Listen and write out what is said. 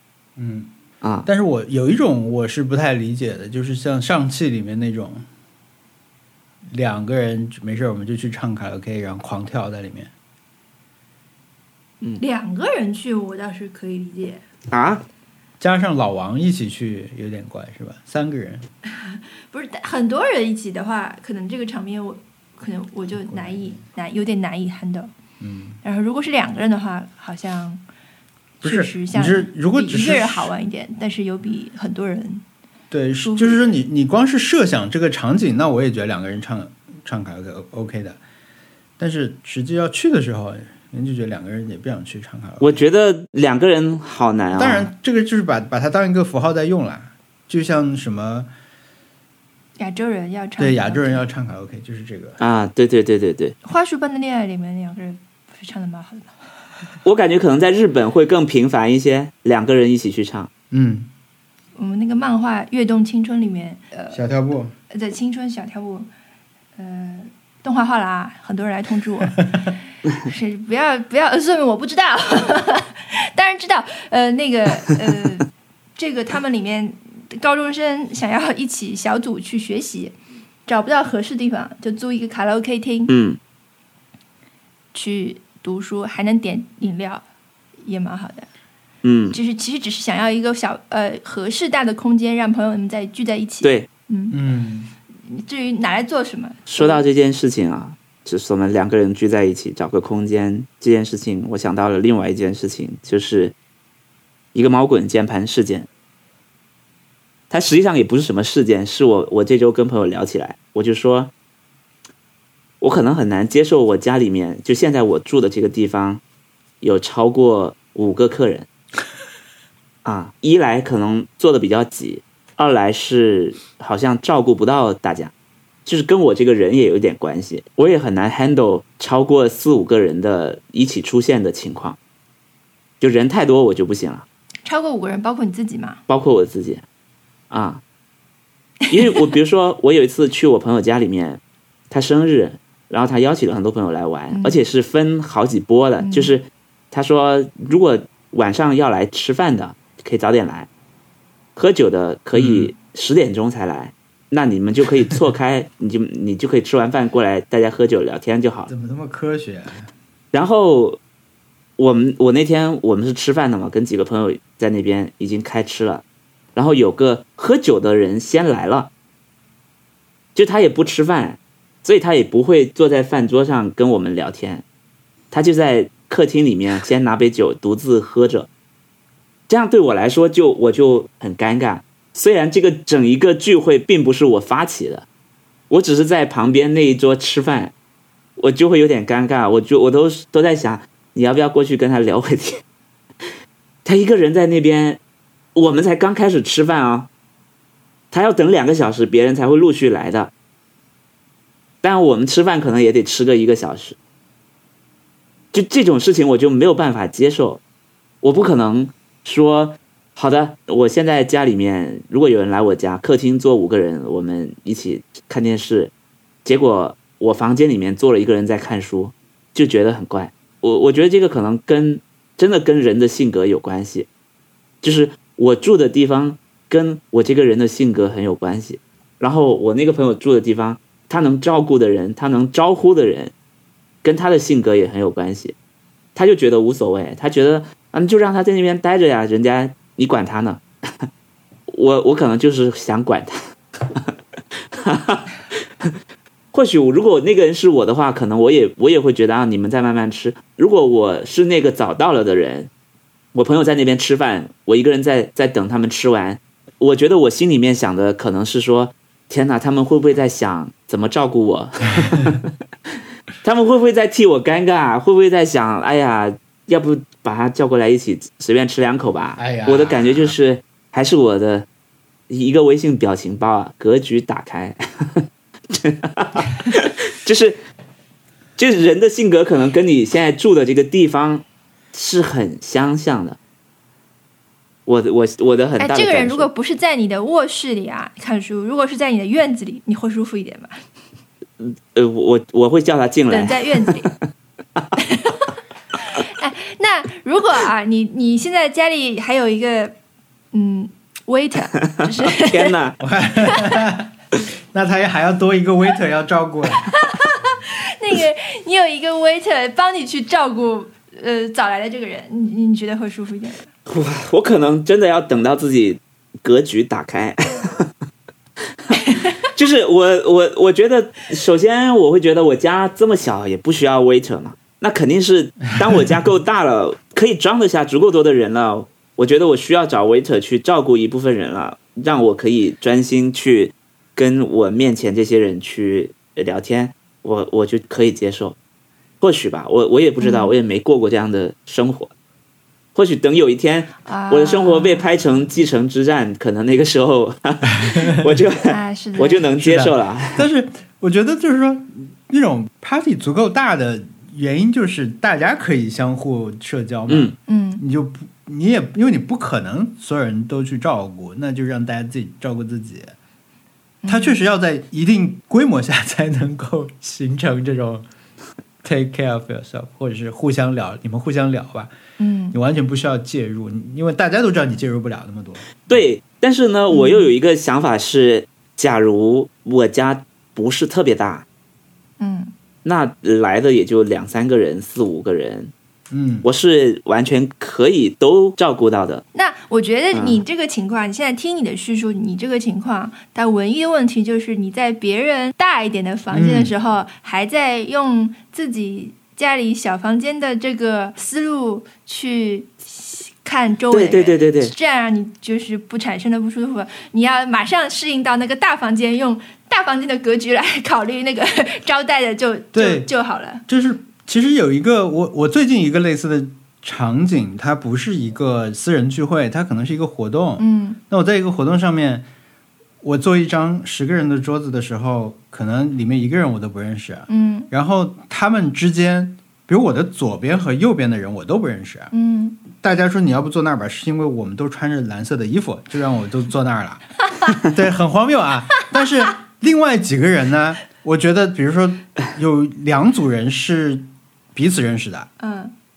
嗯，啊。但是我有一种我是不太理解的，就是像上汽里面那种，两个人没事儿我们就去唱卡拉 OK，然后狂跳在里面。两个人去我倒是可以理解，啊，加上老王一起去有点怪是吧？三个人，不是但很多人一起的话，可能这个场面我可能我就难以难有点难以 handle。嗯，然后如果是两个人的话，好像不是确实你像是如果比只一个是人好玩一点，但是有比很多人对，是舒服就是说你你光是设想这个场景，那我也觉得两个人唱唱卡拉 OK OK 的，但是实际要去的时候，人就觉得两个人也不想去唱卡拉 OK。我觉得两个人好难啊。当，然，这个就是把把它当一个符号在用啦，就像什么亚洲人要唱对卡亚拉洲 OK 人要唱卡拉 OK，就是这个。啊，对对对对对，花束般的恋爱里面两个人不是唱的蛮好的吗？我感觉可能在日本会更频繁一些，两个人一起去唱。嗯，我们那个漫画《跃动青春》里面，呃，小跳步，在青春小跳舞，呃，动画化了啊，很多人来通知我，是不要不要 assume 我不知道， 当然知道，呃，那个呃，这个他们里面高中生想要一起小组去学习，找不到合适地方，就租一个卡拉 OK 厅嗯，去读书，还能点饮料，也蛮好的。嗯，就是其实只是想要一个小呃合适大的空间，让朋友们再聚在一起。，对。嗯，嗯，至于拿来做什么，说到这件事情啊，就是我们两个人聚在一起找个空间这件事情，我想到了另外一件事情，就是一个猫滚键盘事件。它实际上也不是什么事件，是我我这周跟朋友聊起来，我就说，我可能很难接受我家里面就现在我住的这个地方有超过五个客人，啊，一来可能坐的比较挤，二来是好像照顾不到大家。就是跟我这个人也有一点关系，我也很难 handle 超过四五个人的一起出现的情况，就人太多我就不行了，超过五个人，包括你自己嘛？包括我自己，啊，因为我比如说我有一次去我朋友家里面，他生日，然后他邀请了很多朋友来玩，而且是分好几波的，就是他说如果晚上要来吃饭的可以早点来，喝酒的可以十点钟才来。那你们就可以错开，你就你就可以吃完饭过来，大家喝酒聊天就好了。怎么那么科学啊？然后我们我那天我们是吃饭的嘛，跟几个朋友在那边已经开吃了，然后有个喝酒的人先来了，就他也不吃饭，所以他也不会坐在饭桌上跟我们聊天，他就在客厅里面先拿杯酒独自喝着，这样对我来说就我就很尴尬。虽然这个整一个聚会并不是我发起的，我只是在旁边那一桌吃饭，我就会有点尴尬，我就我都都在想，你要不要过去跟他聊会天？ 他一个人在那边，我们才刚开始吃饭啊、他要等两个小时，别人才会陆续来的。但我们吃饭可能也得吃个一个小时，就这种事情我就没有办法接受，我不可能说好的，我现在家里面如果有人来我家，客厅坐五个人，我们一起看电视，结果我房间里面坐了一个人在看书，就觉得很怪。我我觉得这个可能跟真的跟人的性格有关系，就是我住的地方跟我这个人的性格很有关系。然后我那个朋友住的地方，他能照顾的人，他能招呼的人，跟他的性格也很有关系。他就觉得无所谓，他觉得嗯，就让他在那边待着呀，人家你管他呢。 我我可能就是想管他，或许如果那个人是我的话，可能我也我也会觉得啊，你们再慢慢吃。如果我是那个早到了的人，我朋友在那边吃饭，我一个人在在等他们吃完，我觉得我心里面想的可能是说，天哪，他们会不会在想怎么照顾 我？他们会不会在替我尴尬？会不会在想，哎呀，要不把他叫过来一起随便吃两口吧？哎呀我的感觉就是，还是我的一个微信表情包啊，格局打开，就是，就是人的性格可能跟你现在住的这个地方是很相像的。我的我我的很哎大的，感受、这个人如果不是在你的卧室里啊看书，如果是在你的院子里，你会舒服一点吗？呃我我我会叫他进来等，在院子 里。哎，那如果啊，你你现在家里还有一个嗯 waiter，就是 天哪！那他也还要多一个 waiter 要照顾了。啊那个你有一个 waiter 帮你去照顾呃找来的这个人，你你觉得会舒服一点吗？哇，我可能真的要等到自己格局打开。 就是我我我觉得，首先我会觉得我家这么小也不需要 waiter 嘛，那肯定是当我家够大了， 可以装得下足够多的人了，我觉得我需要找 waiter 去照顾一部分人了，让我可以专心去跟我面前这些人去聊天，我我就可以接受。或许吧，我我也不知道，我也没过过这样的生活。或许等有一天啊，我的生活被拍成《继承之战》，可能那个时候 我就啊是的，我就能接受了。但是我觉得就是说，那种 party 足够大的原因就是大家可以相互社交嘛。嗯，嗯你就不你也因为你不可能所有人都去照顾，那就让大家自己照顾自己。嗯他确实要在一定规模下才能够形成这种 take care of yourself，或者是互相聊，你们互相聊吧。嗯你完全不需要介入，因为大家都知道你介入不了那么多。对。但是呢，我又有一个想法是，假如我家不是特别大，嗯那来的也就两三个人、四五个人，嗯，我是完全可以都照顾到的。那我觉得嗯你这个情况，你现在听你的叙述，你这个情况，但唯一的问题就是你在别人大一点的房间的时候，还在用自己家里小房间的这个思路去看周围对人，对对对对，这样让你就是不产生的不舒服。你要马上适应到那个大房间，用大房间的格局来考虑那个 招待的就就对就好了。就是其实有一个我我最近一个类似的场景，它不是一个私人聚会，它可能是一个活动。嗯那我在一个活动上面，我坐一张十个人的桌子的时候，可能里面一个人我都不认识，啊嗯然后他们之间，比如我的左边和右边的人我都不认识，啊嗯，大家说你要不坐那儿吧，是因为我们都穿着蓝色的衣服，就让我都坐那儿了。 对，很荒谬啊。但是另外几个人呢，我觉得，比如说有两组人是彼此认识的，嗯，